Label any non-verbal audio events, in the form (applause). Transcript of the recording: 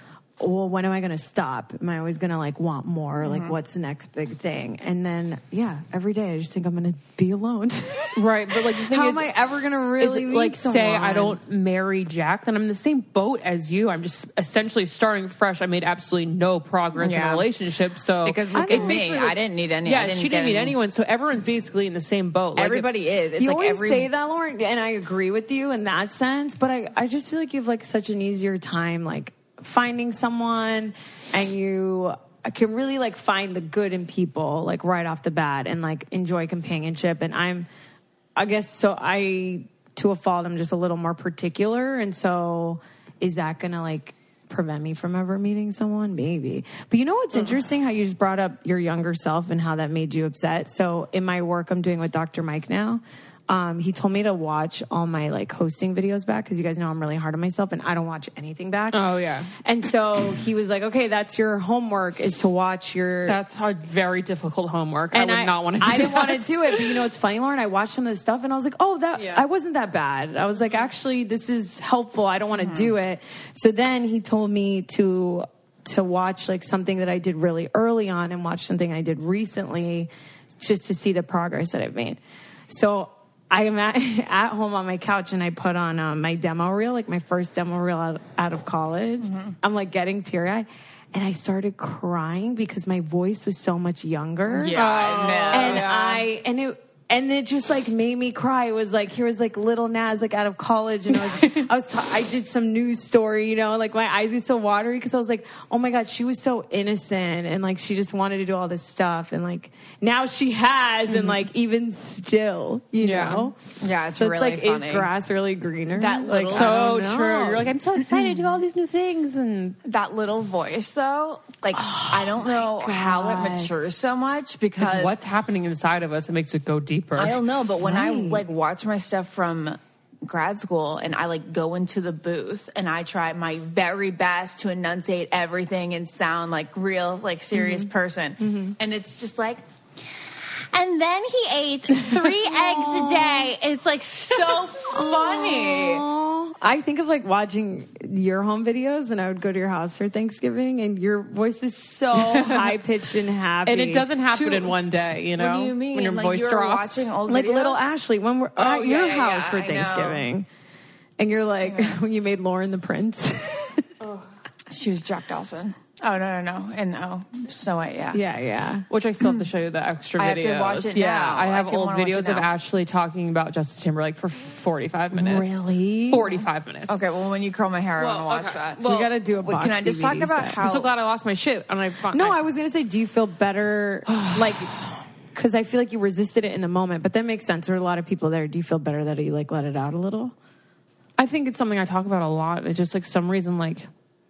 well, when am I going to stop? Am I always going to like want more? Like, what's the next big thing? And then yeah, every day I just think I'm going to be alone. (laughs) Right, but, like, the thing how is- am I ever going to If, really meet like say I someone? don't marry Jack, then I'm in the same boat as you. I'm just essentially starting fresh. I made absolutely no progress in Yeah. a relationship. So Because look It's at me. basically I didn't need any- Yeah, I didn't she get didn't need any- anyone. So everyone's basically in the same boat. Like, Everybody is. It's you like always every say that, Lauren, and I agree with you in that sense. But I, I just feel like you have like such an easier time like finding someone, and you can really like find the good in people like right off the bat, and like enjoy companionship. And I'm, I guess, so I to a fault, I'm just a little more particular, and so is that gonna like prevent me from ever meeting someone maybe but you know what's interesting how you just brought up your younger self and how that made you upset so in my work i'm doing with dr mike now um, he told me to watch all my like hosting videos back because you guys know i'm really hard on myself and i don't watch anything back Oh, yeah. and so he was like okay that's your homework is to watch your that's hard, very difficult homework. I would not want to. Do I didn't that. want to do it, but you know, it's funny, Lauren. I watched some of this stuff, and I was like, "Oh, that I wasn't that bad." I was like, "Actually, this is helpful. I don't want to do Mm-hmm. it." So then he told me to to watch like something that I did really early on, and watch something I did recently, just to see the progress that I've made. So I am at, (laughs) at home on my couch and I put on um, my demo reel, like my first demo reel out, out of college. I'm like getting teary eyed. And I started crying because my voice was so much younger. Yeah, And I and it and it just like made me cry. It was like here was like little Nas like out of college, and I (laughs) was I was ta- I did some news story, you know, like my eyes get so watery because I was like, oh my god, she was so innocent, and like she just wanted to do all this stuff, and like now she has, and like even still, you Yeah. know, Yeah, it's so really it's like funny. is grass really greener? That like little- I So don't know. true. You're like, I'm so excited to do all these new things, and that little voice though. (sighs) Like I don't know how it matures so much because what's happening inside of us? It makes it go deeper. I don't know, but when I like watch my stuff from grad school and I like go into the booth and I try my very best to enunciate everything and sound like real, like serious Mm-hmm. person. And it's just like and then he ate (laughs) three eggs a day. It's like so funny. Aw. I think of like watching your home videos, and I would go to your house for Thanksgiving, and your voice is so high pitched and happy, and it doesn't happen To- in one day. You know, what do you mean? when your like voice you're drops. watching old like videos? little Ashley when we're Oh, at yeah, your yeah, house yeah, for I know. Thanksgiving, and you're like when you made Lauren the prince. She was Jack Dawson. Oh no no no. And oh so I yeah. (laughs) yeah, yeah. Which I still (clears throat) have to show you the extra I have videos. to watch it yeah, now. I have I keep old wanna watch it videos of now. Ashley talking about Justin Timberlake for 45 minutes. Really? 45 minutes. Okay, well when you curl my hair I want to watch that. Well, we gotta do a. Wait, box can I just talk DVD about set. how I'm so glad I lost my shit. And I found, No, I was gonna say, do you (sighs) feel better? like, because I feel like you resisted it in the moment, but that makes sense. There are a lot of people there. Do you feel better that you like let it out a little? I think it's something I talk about a lot. It's just like some (laughs) reason, like.